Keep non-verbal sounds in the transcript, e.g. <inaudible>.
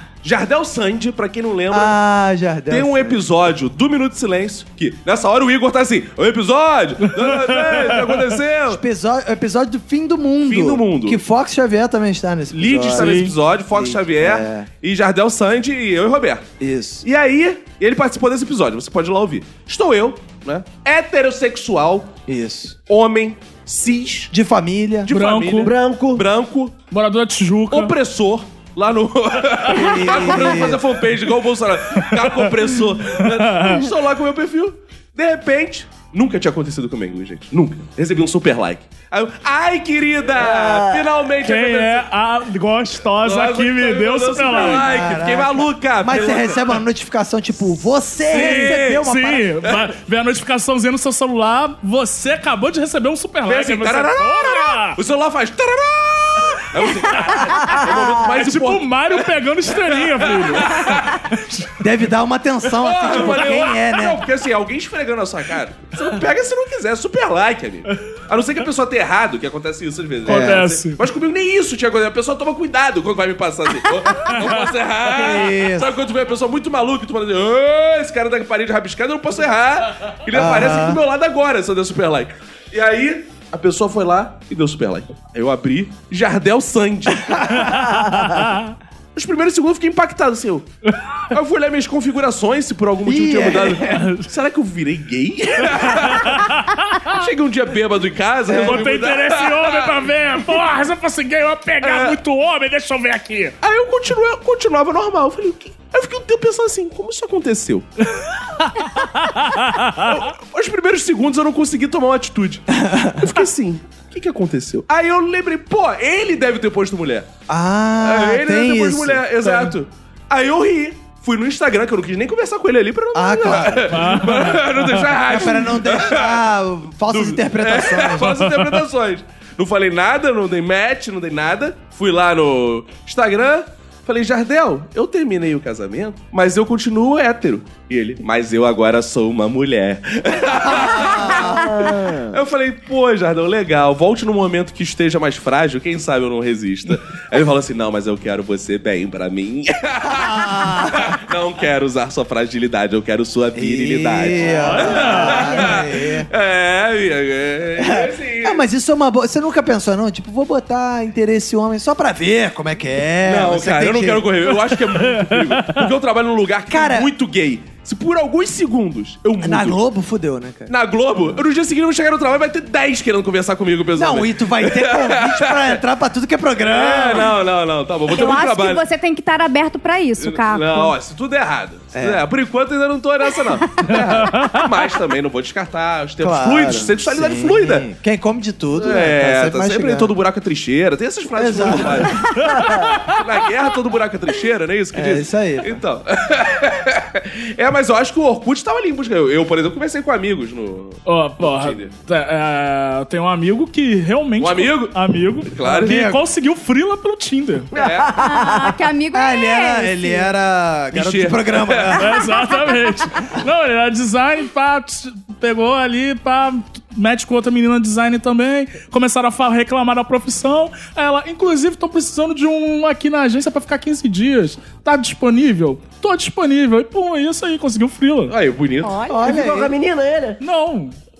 Jardel Sandy, pra quem não lembra, Ah, Jardel. Tem um sério. episódio do Minuto de Silêncio que, nessa hora, o Igor tá assim: o episódio! O que tá <laughs> acontecendo? Episódio, episódio do fim do mundo. Fim do mundo. Que Fox Xavier também está nesse episódio. Lides tá nesse episódio, Fox Xavier é. e Jardel Sandy e eu e Roberto. Isso. E aí, ele participou desse episódio, você pode ir lá ouvir. Estou eu, né? Heterossexual, Isso. homem, cis, De família. de Branco. família, Branco. branco, Morador da Tijuca. opressor. Lá no. <laughs> Caco Branco faz a fanpage igual o Bolsonaro. Caco opressor. Estou lá com o meu perfil. De repente. Nunca tinha acontecido comigo, gente. Nunca. Recebi um super like. Aí eu, Ai, querida! finalmente Quem aconteceu. é a gostosa Logo que me foi, deu mandou super like? Fiquei maluca. Mas você Pela- recebe uma notificação tipo, você recebeu uma parada. Sim, vai- vem a notificaçãozinha no seu celular, você acabou de receber um super Vem like. assim, aí você, tarará, tarará. "Porra!" O celular faz. tarará. Aí eu assim, <laughs> caralho, é o momento mais É tipo o importante. Mario pegando <laughs> estrelinha, filho. Deve dar uma atenção, assim, Eu tipo, falei, quem é, Ah, Não, né? porque assim, alguém esfregando a sua cara, você não pega se não quiser, é super like, amigo. A não ser que a pessoa tenha errado, que acontece isso às vezes. É. né? Acontece. Mas comigo nem isso tinha acontecido. A pessoa toma cuidado quando vai me passar assim. "Ô, não posso errar. Que <laughs> isso. Sabe quando tu vê a pessoa muito maluca e tu fala assim, "Ô, esse cara da parede rabiscada, eu não posso errar. Ele aparece aqui do meu lado agora se eu der super like. E aí... A pessoa foi lá e deu super like. Eu abri Jardel Sandy. Os primeiros segundos eu fiquei impactado, assim. <laughs> Eu, Aí eu fui olhar minhas configurações, se por algum motivo Ih, tinha é. <laughs> mudado. Será que eu virei gay? Cheguei um dia bêbado em casa, resolvi É. Botei mudar. interesse em homem pra ver. Porra, se eu fosse gay, eu ia pegar É. muito homem. Deixa eu ver aqui. <laughs> Aí eu continuei, continuava normal. Eu falei, o quê? Aí eu fiquei um tempo pensando assim, como isso <laughs> aconteceu? Eu- os primeiros segundos eu não consegui tomar uma atitude. Eu fiquei assim, o que, que aconteceu? Aí eu lembrei, pô, ele deve ter posto mulher. Ah, Aí ele é tem depois isso. mulher, exato. Aí eu ri. Fui no Instagram, que eu não quis nem conversar com ele ali pra não, <laughs> Ah, claro. pra não deixar É raiva. pra <laughs> não deixar ah, falsas interpretações. né? É, falsas interpretações. Não falei nada, não dei match, não dei nada. Fui lá no Instagram, falei, Jardel, eu terminei o casamento, mas eu continuo hétero. E ele, mas eu agora sou uma mulher. eu falei, pô, Jardel, legal, volte no momento que esteja mais frágil, quem sabe eu não resista. Aí ele falou assim, não, mas eu quero você bem pra mim. <laughs> não quero usar sua fragilidade, eu quero sua virilidade. Ih, olha. É. É, é, é, é assim. Ah, mas isso é uma boa. Você nunca pensou, não? Tipo, vou botar interesse homem só pra ver como é que é. Não, Você cara, tem eu não que- quero correr. Eu acho que é muito perigo. Porque eu trabalho num lugar que Cara- tem muito gay. Se por alguns segundos eu mudo... Na Globo, fudeu, né, cara? Na Globo, no dia seguinte eu vou chegar no trabalho vai ter 10 querendo conversar comigo, pessoal. Não, e tu vai ter convite pra entrar pra tudo que É, é programa. não, não, não. Tá bom, vou ter Eu muito acho trabalho. que você tá tem que estar aberto pra isso, Caco. Não, ó, se tudo é errado. Se tudo é errado. Por enquanto ainda não tô nessa, não. Tudo é <laughs> errado. Mas também não vou descartar os tempos fluidos, sexualidade sim. fluida. Quem come de tudo, né? É, Tá tá mais sempre chegando. todo buraco é trincheira. Tem essas frases Exato. que todo mundo faz. Na guerra, todo buraco é trincheira, não é isso que É, diz? isso aí. Então. <laughs> é, mas eu acho que o Orkut tava ali em busca. Eu, eu, por exemplo, conversei com amigos no... Ó, porra. Tinder. tá, é, tem um amigo que realmente. Um amigo? Amigo. Claro. Que Amigo. conseguiu frila pelo Tinder. <laughs> É, Ah, que amigo Ah, é ele era, esse? ele era garoto Encher. <laughs> de programa, né? É, Exatamente. Não, ele era design, pá, tch, pegou ali, pá, mete com outra menina design também. Começaram a fa- reclamar da profissão. Aí Ela, inclusive, tô precisando de um aqui na agência pra ficar 15 dias. Tá disponível? Tô disponível. E pum, é isso aí, conseguiu frila. Aí, bonito. Olha Ficou com a aí. menina, ele? Não.